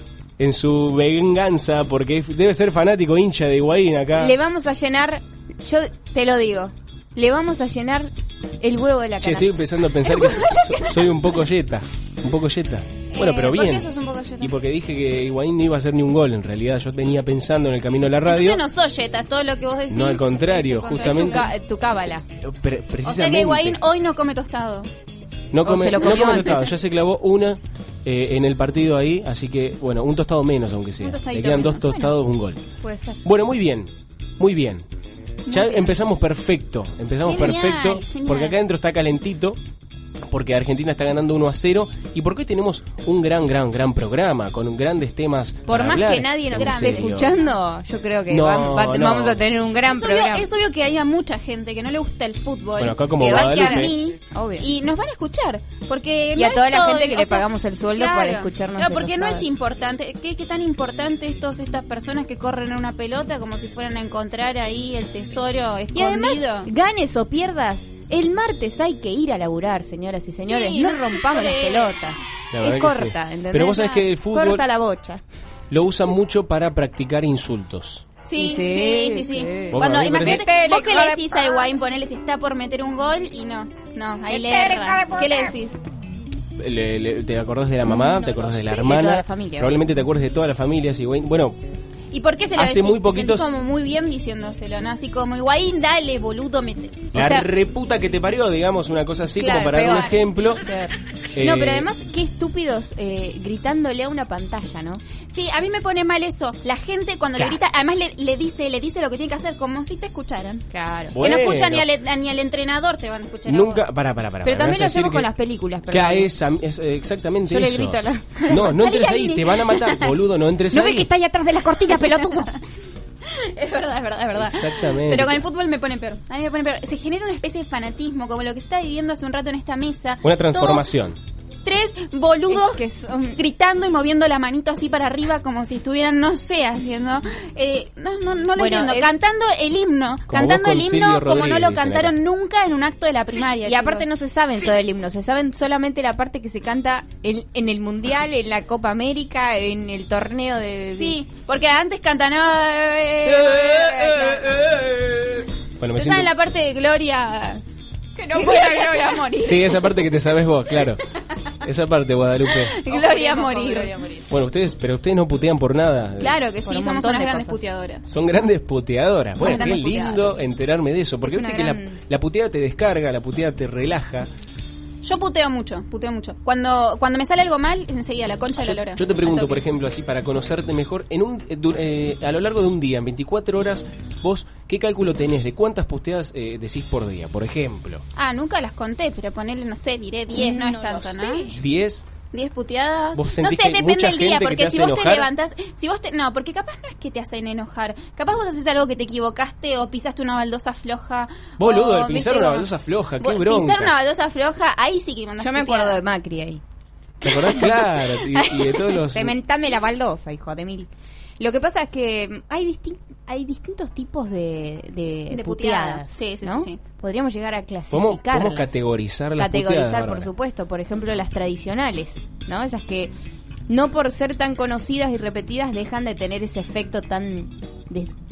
en su venganza porque debe ser fanático hincha de Higuaín acá. Le vamos a llenar, yo te lo digo, le vamos a llenar el huevo de la Che, cara. estoy empezando a pensar que so- so- soy un poco yeta. Un poco yeta. Bueno, Eh, pero ¿por bien. qué? Y porque dije que Higuaín no iba a hacer ni un gol. En realidad, yo venía pensando en el camino a la radio. Entonces no soy yeta, todo lo que vos decís. No, al contrario, justamente- Tu, cábala. Pre- O sea precisamente. que Higuaín hoy no come tostado. No come, se lo no come tostado. Ya se clavó una eh, en el partido ahí. Así que, bueno, un tostado menos, aunque sea. Le quedan dos tostados, un gol. Puede ser. Bueno, muy bien. Muy bien. Ya empezamos perfecto. Empezamos Genial, perfecto. genial. Porque acá adentro está calentito. Porque Argentina está ganando 1 a 0. Y porque hoy tenemos un gran, gran, gran programa. Con grandes temas. Por para más hablar. que nadie nos esté escuchando, yo creo que No, va- va- no. vamos a tener un gran Es obvio, programa. es obvio que haya mucha gente que no le gusta el fútbol. Bueno, acá como que va a quedar a mí y nos van a escuchar. Porque Y no a toda la todo- gente que le sea, pagamos el sueldo para escucharnos Claro, en porque no es importante. ¿Qué, qué tan importante es todas estas personas que corren en una pelota como si fueran a encontrar ahí el tesoro Y además, escondido? ganes o pierdas, el martes hay que ir a laburar, señoras y señores. Sí, no rompamos las pelotas. La Es que sí. corta, ¿entendés? Pero vos sabés que el fútbol- Corta la bocha. Lo usan mucho para practicar insultos. Sí, Sí, sí, sí, sí. sí. Vos, Cuando imagínate, parece- vos que Tele, le decís a Higuaín, ponele si está por meter un gol y no, no, ahí le erra. ¿Qué le decís? Le- le- ¿Te acordás de la mamá? ¿Te acordás de la hermana? De toda la familia, Probablemente te acuerdes de toda la familia. Si Higuaín- bueno, ¿Y por qué se lo Hace decís? muy poquitos- como muy bien diciéndoselo, ¿no? Así como Higuaín, dale, boludo, mete. O la sea, reputa que te parió, digamos, una cosa así Claro, como para dar un ejemplo. Eh, No, pero además, qué estúpidos eh, gritándole a una pantalla, ¿no? sí, a mí me pone mal eso. La gente cuando Claro. le grita, además le, le dice le dice lo que tiene que hacer, como si te escucharan. Claro. Bueno. Que no escuchan ni al, ni al entrenador, te van a escuchar. a Nunca, vos. para, para, para. Pero también lo a hacemos con que- las películas. Que perdón. a esa, es eh, exactamente Yo le eso. grito a la- No, no entres ahí, te van a matar, boludo, no entres ¿No ahí. ves que está ahí atrás de la pelotudo? Es verdad, es verdad, es verdad. Exactamente. Pero con el fútbol me pone peor. A mí me pone peor. Se genera una especie de fanatismo, como lo que se está viviendo hace un rato en esta mesa. Una transformación. Todos tres boludos gritando y moviendo la manito así para arriba como si estuvieran, no sé, haciendo... eh, no, no, no lo Bueno, entiendo. es- Cantando el himno. Como cantando el himno como no lo cantaron nunca en un acto de la primaria. Y aparte chicos. no se saben todo el himno, se saben solamente la parte que se canta en, en el Mundial, en la Copa América, en el torneo de... Sí, porque antes cantan... eh, Bueno, me Se siento- sabe la parte de Gloria... Que no pueda se va Gloria. a morir. Sí, esa parte que te sabes vos, claro. Esa parte, Guadalupe. Gloria a morir. Bueno, ustedes, pero ustedes no putean por nada. Claro que sí, un somos unas de grandes cosas. puteadoras. Son grandes puteadoras. Bueno, grandes qué lindo puteadoras. enterarme de eso. Porque Es una viste que la, gran- la puteada te descarga, la puteada te relaja. Yo puteo mucho, puteo mucho. Cuando cuando me sale algo mal, es enseguida la concha de la lora. Yo te pregunto, por ejemplo, así para conocerte mejor, en un eh, du- eh, a lo largo de un día, en 24 horas, vos, ¿qué cálculo tenés de cuántas puteadas eh, decís por día? Por ejemplo, Ah, nunca las conté, pero ponerle, no sé, diré 10, no, es tanto, ¿no? 10. 10 puteadas. ¿Vos No sé, depende del día, porque si vos te levantás, si vos te no, porque capaz no es que te hacen enojar. Capaz vos haces algo que te equivocaste o pisaste una baldosa floja. Boludo, o, ¿viste pisar una baldosa floja, qué Vos- bronca. Pisar una baldosa floja, ahí sí que mandas Yo me puteada. acuerdo de Macri ahí. ¿Te acordás? Claro, y, y de todos los... Cementame la baldosa, hijo de mil. Lo que pasa es que hay, distin- hay distintos tipos de, de, De puteadas. puteadas. Sí, sí, ¿no? sí, sí. Podríamos llegar a ¿Podemos, clasificar. podemos categorizar las Categorizar, puteadas, por Bárbara? supuesto. Por ejemplo, las tradicionales, ¿no? Esas que no por ser tan conocidas y repetidas dejan de tener ese efecto tan de-